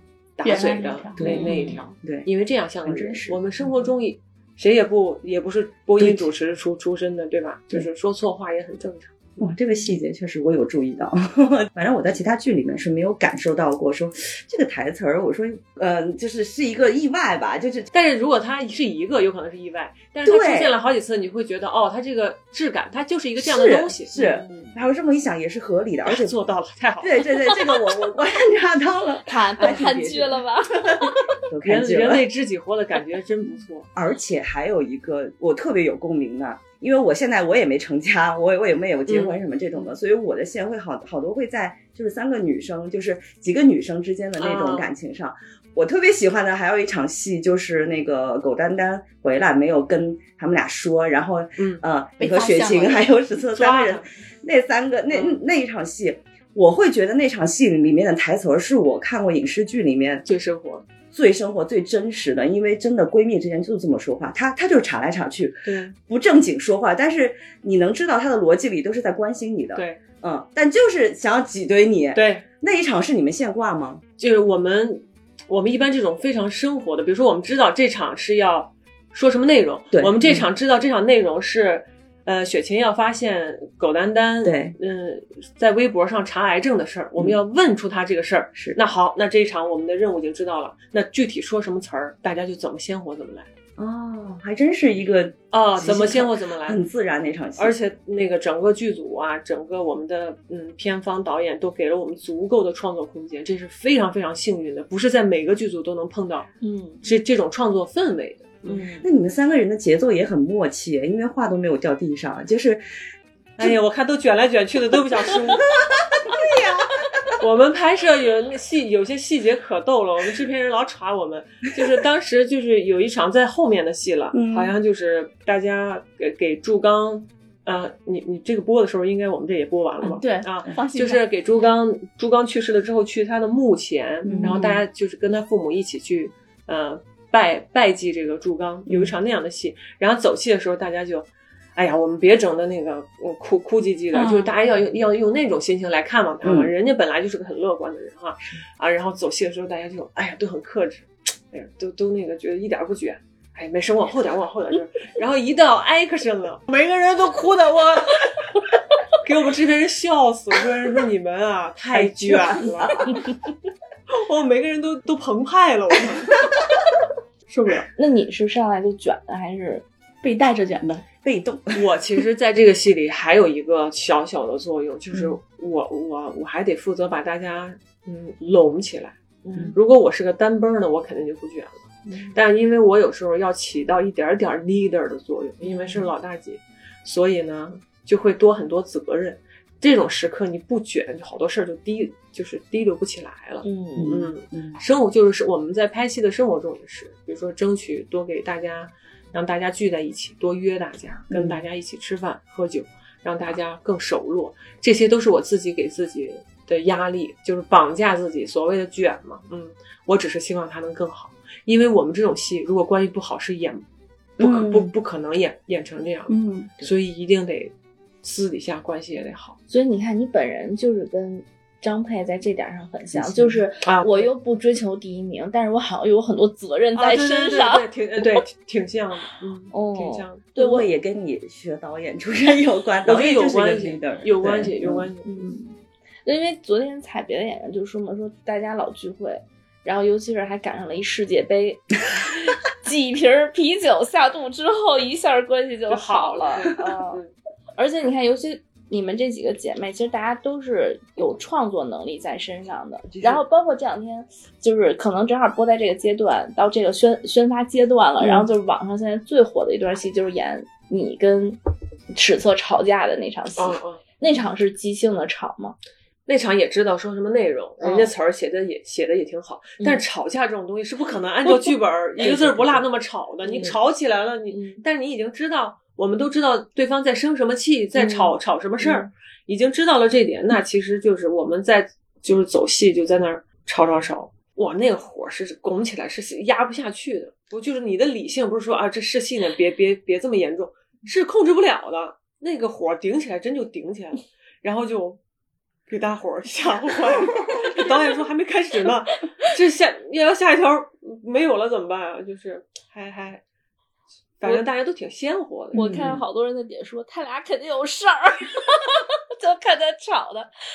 打原来嘴那的条那对那一条，对，因为这样像个很真人。实嗯我们生活中也谁也不也不是播音对主持出出身的，对吧？对就是说错话也很正常。哇，这个细节确实我有注意到， 反正我在其他剧里面是没有感受到过说这个台词儿，我说呃，就是是一个意外吧，就是但是如果他是一个，有可能是意外，但是他对出现了好几次，你会觉得哦，他这个质感，他就是一个这样的是东西，是嗯，然后这么一想也是合理的，而而且且做到了，太好了。对对对，这个我我观察到了，看都看剧了吧？都看人见人了。为知己活的感觉真不错。而且还有一个我特别有共鸣的，因为我现在我也没成家， 我也我也没有结婚什么这种的，所以我的线会好好多会在就是三个女生，就是几个女生之间的那种哦感情上。我特别喜欢的还有一场戏，就是那个狗丹丹回来没有跟他们俩说，然后嗯呃，被你和发雪现晴了还有史策三个人抓了，那三个那嗯那一场戏。我会觉得那场戏里面的台词儿是我看过影视剧里面最生活，最生活、最真实的，因为真的闺蜜之间就这么说话，她她就是岔来岔去，对不正经说话，但是你能知道她的逻辑里都是在关心你的，，对嗯，但就是想要挤兑你。对，那一场是你们现挂吗？就是我们我们一般这种非常生活的，比如说我们知道这场是要说什么内容，对嗯我们这场知道这场内容是。呃，雪琴要发现狗丹丹，对，嗯、在微博上查癌症的事儿，我们嗯要问出他这个事儿。是那好，那这一场我们的任务已经知道了，那具体说什么词儿，大家就怎么鲜活怎么来哦，还真是一个啊，即怎么兴鲜活怎么来，很自然那场戏，而且那个整个剧组啊，整个我们的嗯片方导演都给了我们足够的创作空间，这是非常非常幸运的，不是在每个剧组都能碰到嗯这这种创作氛围的。嗯，那你们三个人的节奏也很默契，因为话都没有掉地上，就是哎呀，我看都卷来卷去的，都不想输。对呀、 我们拍摄有那细有些细节可逗了，我们制片人老查我们，就是当时就是有一场在后面的戏了，嗯好像就是大家给给祝刚，呃，你你这个播的时候，应该我们这也播完了吧？嗯对啊，放心就吧，是给朱刚，朱刚去世了之后去他的墓前，嗯然后大家就是跟他父母一起去，呃，拜拜祭这个朱刚，嗯有一场那样的戏。然后走戏的时候，大家就，哎呀，我们别整的那个呃哭哭唧唧的，嗯就是大家要用要用那种心情来看望他嘛。嗯人家本来就是个很乐观的人哈，啊，然后走戏的时候，大家就，哎呀，都很克制，哎呀，都都那个觉得一点儿不卷。哎，没事，往后点，往后点，就是，然后一到 action 了，每个人都哭的我 给我们制片人笑死，我说人说你们啊太卷了， 我每个人都都澎湃了，我们受不了。那你是上来就卷的，还是被带着卷的，被动， 我其实在这个戏里还有一个小小的作用，就是嗯我我我还得负责把大家嗯拢起来。嗯如果我是个单奔儿呢，我肯定就不卷了。嗯但因为我有时候要起到一点儿点儿 leader 的作用，因为嗯是老大姐，所以呢就会多很多责任。这种时刻你不卷，好多事儿就滴就是滴溜不起来了。嗯嗯，嗯生活就是我们在拍戏的生活中也是，比如说争取多给大家，让大家聚在一起，多约大家，跟嗯大家一起吃饭、喝酒，让大家更熟络，这些都是我自己给自己的压力，就是绑架自己，所谓的卷嘛。嗯，我只是希望它能更好，因为我们这种戏如果关系不好是演，不可、嗯不不可能演演成这样，嗯，所以一定得私底下关系也得好。所以你看，你本人就是跟张佩在这点上很像，很像就是啊我又不追求第一名，但是我好像有很多责任嗯在身上。啊、对对对对，挺呃对挺挺像的，嗯，哦挺像的。对对我我也跟你学导演出身有关，我导觉得演有就是一个关系 leader，，有关系，对有嗯关系。嗯，因为昨天采别的演员就说嘛，说大家老聚会，然后尤其是还赶上了一世界 杯，几瓶啤酒下肚之后，一下关系就好了。就好了嗯， 而且你看，尤其。你们这几个姐妹，其实大家都是有创作能力在身上的。是然后包括这两天，就是可能正好播在这个阶段，到这个宣宣发阶段了。嗯然后就是网上现在最火的一段戏，就是演你跟史策吵架的那场戏。嗯嗯，那场是即兴的吵吗？那场也知道说什么内容，嗯人家词儿写的也写的也挺好，嗯但是吵架这种东西是不可能按照剧本 儿一个字儿不落那么吵的。嗯你吵起来了，你嗯但是你已经知道，我们都知道对方在生什么气，在嗯吵吵什么事儿，已经知道了这点，那其实就是我们在就是走戏就在那儿吵吵吵。哇，那个火是拱起来，是压不下去的。不就是你的理性不是说啊，这是戏呢，别别别这么严重，是控制不了的。那个火顶起来，真就顶 起来了，然后就给大伙儿吓坏了。 导演说还没开始呢，这下要要下一条没有了怎么办啊？就是还还，反正大家都挺鲜活的。我看好多人在底下说他俩肯定有事儿， 就看他吵的。